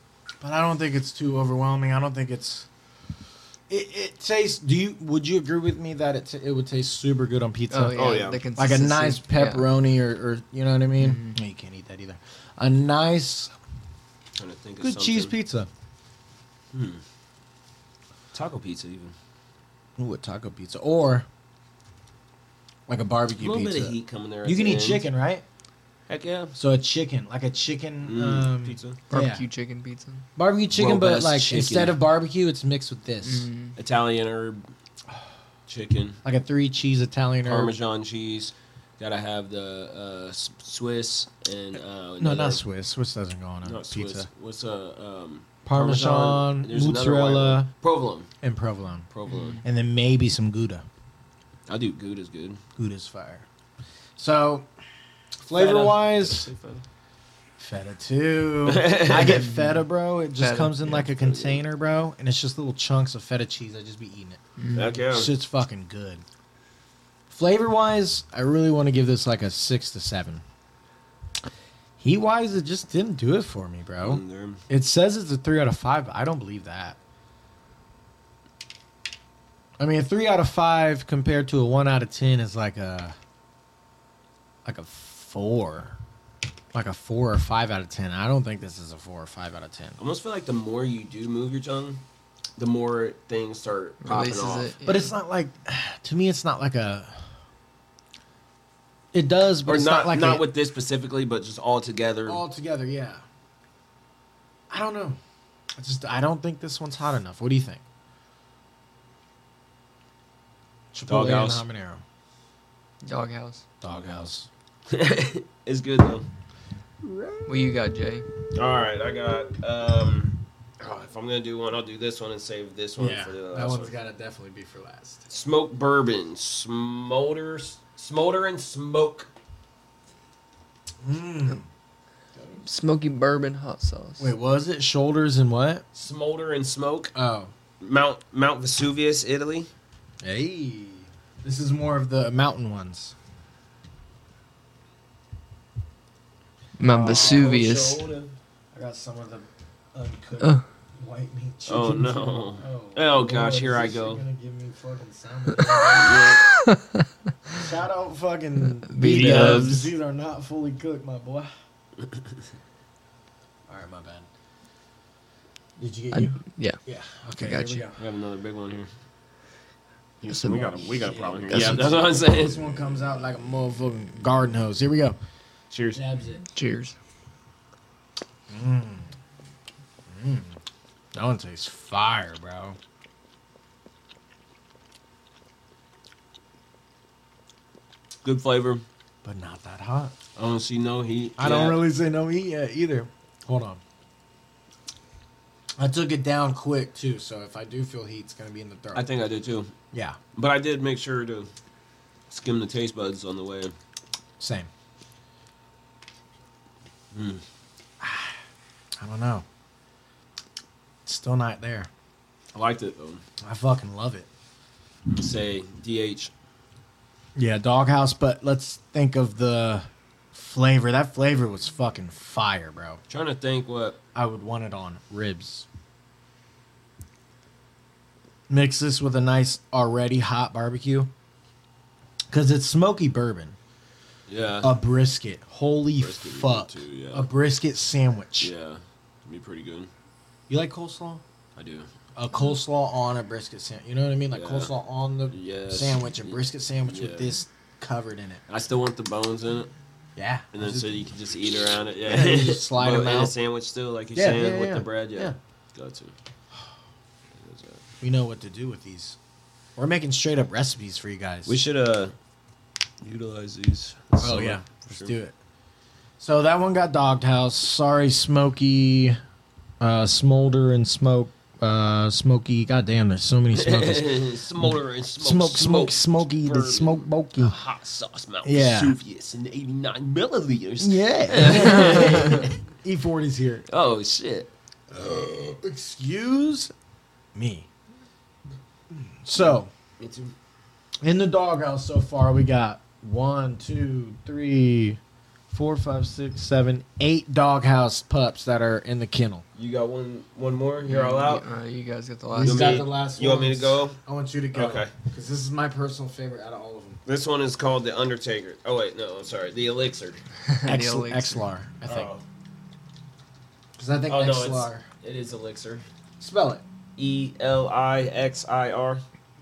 But I don't think it's too overwhelming. I don't think it's It, it tastes. Do you? Would you agree with me that it t- it would taste super good on pizza? Oh, yeah. the like a consistency, nice yeah. pepperoni or, or you know what I mean. Mm-hmm. No, You can't eat that either. A nice Trying to think of good cheese something. pizza. Taco pizza, even. Ooh, a taco pizza or like a A barbecue little pizza. bit of heat coming there. at You can the eat end. chicken, right? Heck yeah. So a chicken, like a chicken Mm, um, pizza. Barbecue yeah. chicken pizza. Mm-hmm. barbecue chicken, but Robust like chicken. Mm-hmm. instead of barbecue, it's mixed with this, Mm. Italian herb chicken. like a three cheese Italian herb. Parmesan cheese. Gotta have the uh, s- Swiss and uh, No, another- not Swiss. Swiss doesn't go on a Not pizza. Swiss. What's uh, um, Parmesan, and there's another white mozzarella, one. provolone, and provolone, provolone. and then maybe some gouda. Mm. I do Gouda's good. Gouda's fire. So, flavor wise, feta too. I get feta, bro. It just Feta, comes in like a container, bro, and it's just little chunks of feta cheese. I just be eating it. Heck yeah. Shit's fucking good. Flavor wise, I really want to give this like a six to seven. Heat wise, it just didn't do it for me, bro. Mm, they're- It says it's a three out of five, but I don't believe that. I mean, a three out of five compared to a one out of ten is like a like a four, like a four or five out of ten. I don't think this is a four or five out of ten. I almost feel like the more you do move your tongue, the more things start popping Releases off. it. But it's not like, to me, it's not like a. It does, but Or it's not, not, not, like a, with this specifically, but just all together. all together. Yeah, I don't know. I just I don't think this one's hot enough. What do you think? Chipotle and Doghouse. habanero. Doghouse. Doghouse. it's good though. What you got, Jay? All right, I got. Um, oh, if I'm gonna do one, I'll do this one and save this one Yeah, for the that last one's one. got to definitely be for last. Smoke bourbon, smolder, smolder and smoke. Smoky bourbon hot sauce. Mm. Wait, was it shoulders and what? Smolder and smoke. Oh, Mount Mount Vesuvius, Italy. hey, this is more of the mountain ones. uh, Mount Vesuvius. Oh, I got some of the uncooked Uh. white meat. Chicken Oh, no. Oh, gosh, here I go. Gonna give me fucking salmon. Shout out fucking B-dubs. B-dubs. These are not fully cooked, my boy. All right, my bad. Did you get I- you? yeah. Yeah. Okay. got here you. We We have another big one here. That's a- a we got a problem here. That's yeah, a- that's what I'm go. This saying. one comes out like a motherfucking garden hose. Here we go. Cheers. Jabs it. Cheers. That one tastes fire, bro. Good flavor. But not that hot. I don't see no heat. I don't yet. really say no eat yet either. Hold on. I took it down quick too, so if I do feel heat, it's gonna be in the throat. I think I did too, yeah, but I did make sure to skim the taste buds on the way. same. Hmm. I don't know. It's still not there. I liked it though. I fucking love it. Say DH. Yeah, doghouse, but let's think of the flavor. That flavor was fucking fire, bro. Trying to think what I would want it on ribs. Mix this with a nice already hot barbecue. Cause it's smoky bourbon. Yeah. A brisket. Holy Brisket would be fuck. too, yeah. A brisket sandwich. yeah. It'd be pretty good. You like coleslaw? I do. A coleslaw on a brisket sandwich. You know what I mean? Like Yeah. coleslaw on the Yes. sandwich, a brisket sandwich Yeah. with this covered in it. I still want the bones in it, Yeah. and then Just- so you can just eat around it. Yeah. you just slide But 'em in a out. sandwich still, like you're Yeah, saying, yeah, with yeah. the bread. Yeah. Yeah. Got to. we know what to do with these. We're making straight up recipes for you guys. We should uh utilize these. Oh yeah, let's do it. So that one got dogged house. Sorry, Smoky, uh, Smolder and Smoke, uh, Smoky. Goddamn, there's so many Smokies. Smolder and smoke, smoke, smoke, Smoky, the bourbon, Smoke Bokey. Hot sauce, Mount Yeah. Vesuvius, and 89 milliliters. Yeah. E40's E here. Oh shit. Excuse me. So Me too. in the doghouse so far, we got one, two, three, four, five, six, seven, eight doghouse pups that are in the kennel. You got one one more? You're all out? All right, you guys get the He's You last. want got me- the last You want me to ones. go? I want you to go. Okay. Because this is my personal favorite out of all of them. This one is called The Undertaker. Oh, wait, no, I'm sorry. The Elixir. X- The elixir. Xlar, I think. Oh, Because I think Oh, no, it's- Xlar. it is Elixir. Spell it. E L I X I R.